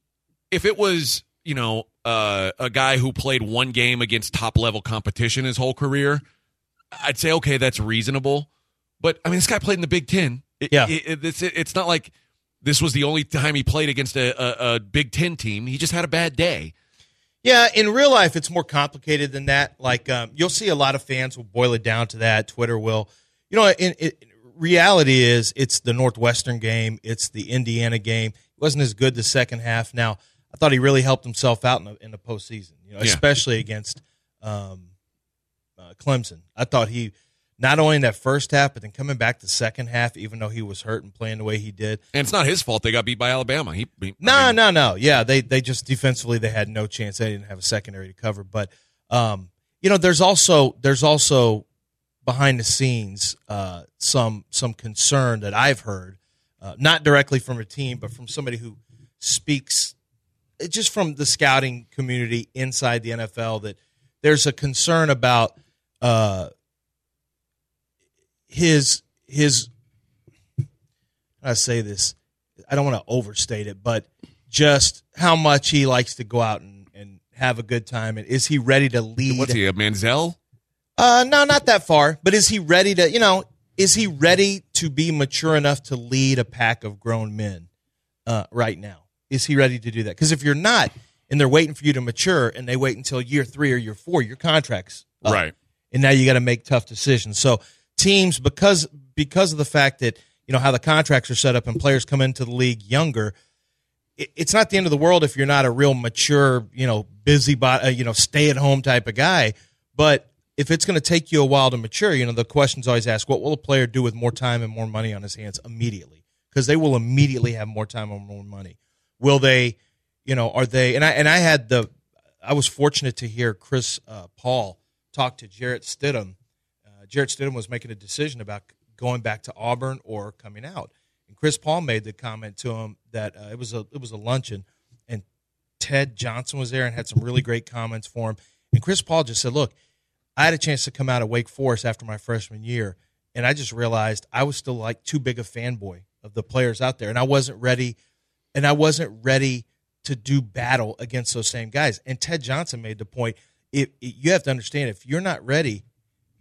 if it was you know uh, a guy who played one game against top level competition his whole career, I'd say okay, that's reasonable. But I mean, this guy played in the Big Ten. It- Yeah. it- it- it's it's not like this was the only time he played against a, a, a Big Ten team. He just had a bad day. Yeah, in real life, it's more complicated than that. Like um, you'll see a lot of fans will boil it down to that. Twitter will, you know, in, in reality is it's the Northwestern game, it's the Indiana game. It wasn't as good the second half. Now, I thought he really helped himself out in the, in the postseason, you know, Yeah. especially against um, uh, Clemson. I thought he not only in that first half, but then coming back the second half, even though he was hurt and playing the way he did. And it's not his fault they got beat by Alabama. He, he No, I mean, no, no. Yeah, they they just defensively they had no chance. They didn't have a secondary to cover. But um, you know, there's also there's also behind the scenes uh, some some concern that I've heard, uh, not directly from a team, but from somebody who speaks uh, just from the scouting community inside the NFL that there's a concern about uh, his his. I say this, I don't want to overstate it, but just how much he likes to go out and, and have a good time, and is he ready to lead? What's he, a Manziel? Uh, no, not that far. But is he ready to, you know, is he ready to be mature enough to lead a pack of grown men uh, right now? Is he ready to do that? Because if you're not, and they're waiting for you to mature, and they wait until year three or year four, your contract's up. Right. and now you got to make tough decisions. So teams, because because of the fact that you know how the contracts are set up and players come into the league younger, it, it's not the end of the world if you're not a real mature, you know, busy, you know, stay at home type of guy. But if it's going to take you a while to mature, you know, the question's always asked: What will a player do with more time and more money on his hands immediately? Because they will immediately have more time and more money. Will they? You know, are they? And I and I had the, I was fortunate to hear Chris uh, Paul talk to Jarrett Stidham. Uh, Jarrett Stidham was making a decision about going back to Auburn or coming out, and Chris Paul made the comment to him that uh, it was a it was a luncheon, and Ted Johnson was there and had some really great comments for him. And Chris Paul just said, "Look, I had a chance to come out of Wake Forest after my freshman year, and I just realized I was still like too big a fanboy of the players out there, and I wasn't ready, and I wasn't ready to do battle against those same guys." And Ted Johnson made the point: if you have to understand, if you're not ready,